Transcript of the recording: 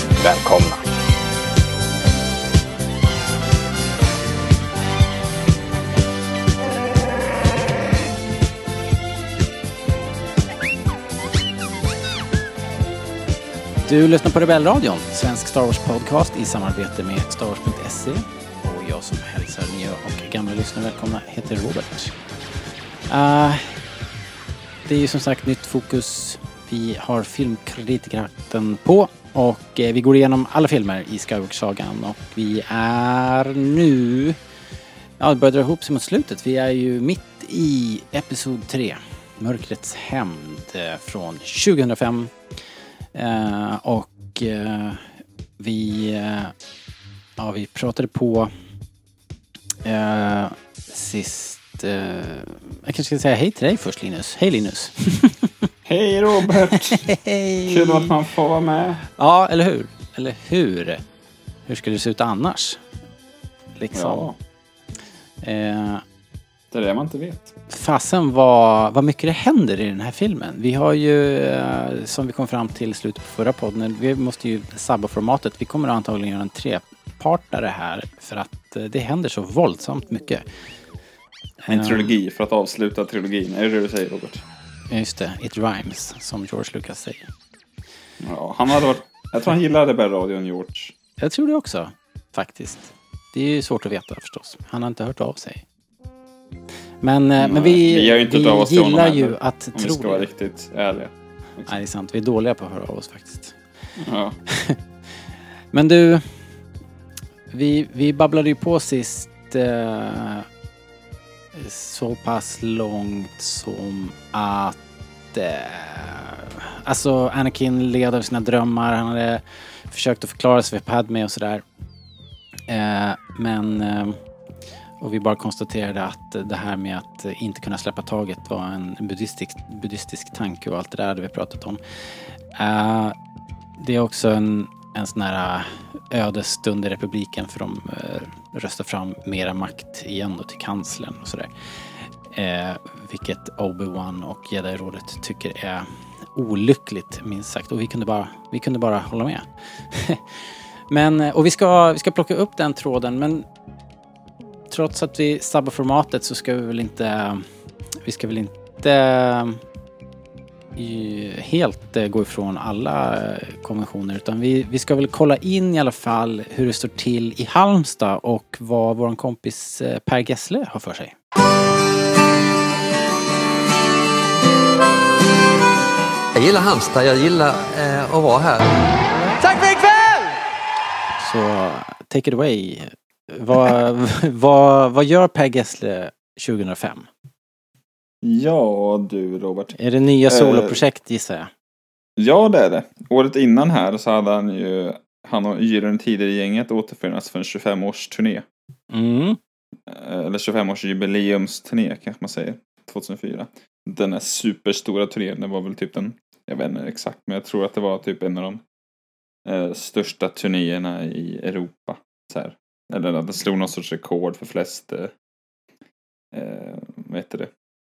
Välkomna! Du lyssnar på Rebellradion, svensk Star Wars-podcast i samarbete med Star Wars.se. Och jag som hälsar nya och gamla lyssnare välkomna heter Robert. Uh, det är ju som sagt nytt fokus. Vi har filmkreditkarten på och eh, vi går igenom alla filmer i Skywalker-sagan och vi är nu... Ja, det börjar dra ihop sig mot slutet. Vi är ju mitt i Episod 3, Mörkrets hämnd eh, från 2005. Uh, och uh, vi, uh, ja, vi pratade på sist eh, jag kanske ska säga hej till dig först Linus. Hej Linus! Hej Robert! hej! Kul att man får vara med. Ja, eller hur? Eller hur? Hur skulle det se ut annars? Liksom. Ja, Eh, det är det man inte vet. fasen vad, vad mycket det händer i den här filmen. Vi har ju, eh, som vi kom fram till i slutet på förra podden, vi måste ju sabba formatet. Vi kommer antagligen göra en trepartare här för att eh, det händer så våldsamt mycket. En Eh, trilogi för att avsluta trilogin. Är det det du säger Robert? Just det, it rhymes, som George Lucas säger. Ja, han hade varit... Jag tror han gillade Rebellradion, George. Jag tror det också, faktiskt. Det är ju svårt att veta förstås. Han har inte hört av sig. Men, eh, men Nej, vi, vi har ju gillar heller, att Om vi tro ska vara det. riktigt ärliga. Nej, det är sant. Vi är dåliga på att höra av oss faktiskt. Ja. Men du, vi, vi babblade ju på sist eh, så pass långt som att eh, alltså Anakin led av sina drömmar. Han hade försökt att förklara sig för Padme och sådär. Eh, men eh, och vi bara konstaterade att det här med att inte kunna släppa taget var en buddhistisk, buddhistisk tanke och allt det där hade vi pratat om. Eh, det är också en, en sån här eh, ödesstund i republiken för de eh, rösta fram mera makt igen då till kanslern och sådär. Eh, vilket Obi-Wan och Jedi-rådet tycker är olyckligt minst sagt och vi kunde bara, vi kunde bara hålla med. men, eh, och vi ska, vi ska plocka upp den tråden men trots att vi sabbar formatet så ska vi väl inte, vi ska väl inte helt eh, gå ifrån alla eh, konventioner utan vi, vi ska väl kolla in i alla fall hur det står till i Halmstad och vad vår kompis eh, Per Gessle har för sig. Jag gillar Halmstad, jag gillar eh, att vara här. Så take it away. Vad, vad, vad gör Per Gessle 2005? Ja, du Robert. Är det nya Eh. soloprojekt gissar jag? Ja, det är det. Året innan här så hade han ju... Han och Gyllene Tider i gänget återförenats för en 25-årsturné. Mm. Eh, Eller 25-årsjubileumsturné kanske man säger. 2004. Den här superstora turnén, det var väl typ den, jag vet inte exakt, men jag tror att det var typ en av de eh, största turnéerna i Europa. Så här. Eller att det slog någon sorts rekord för flest, eh, eh, vad heter det,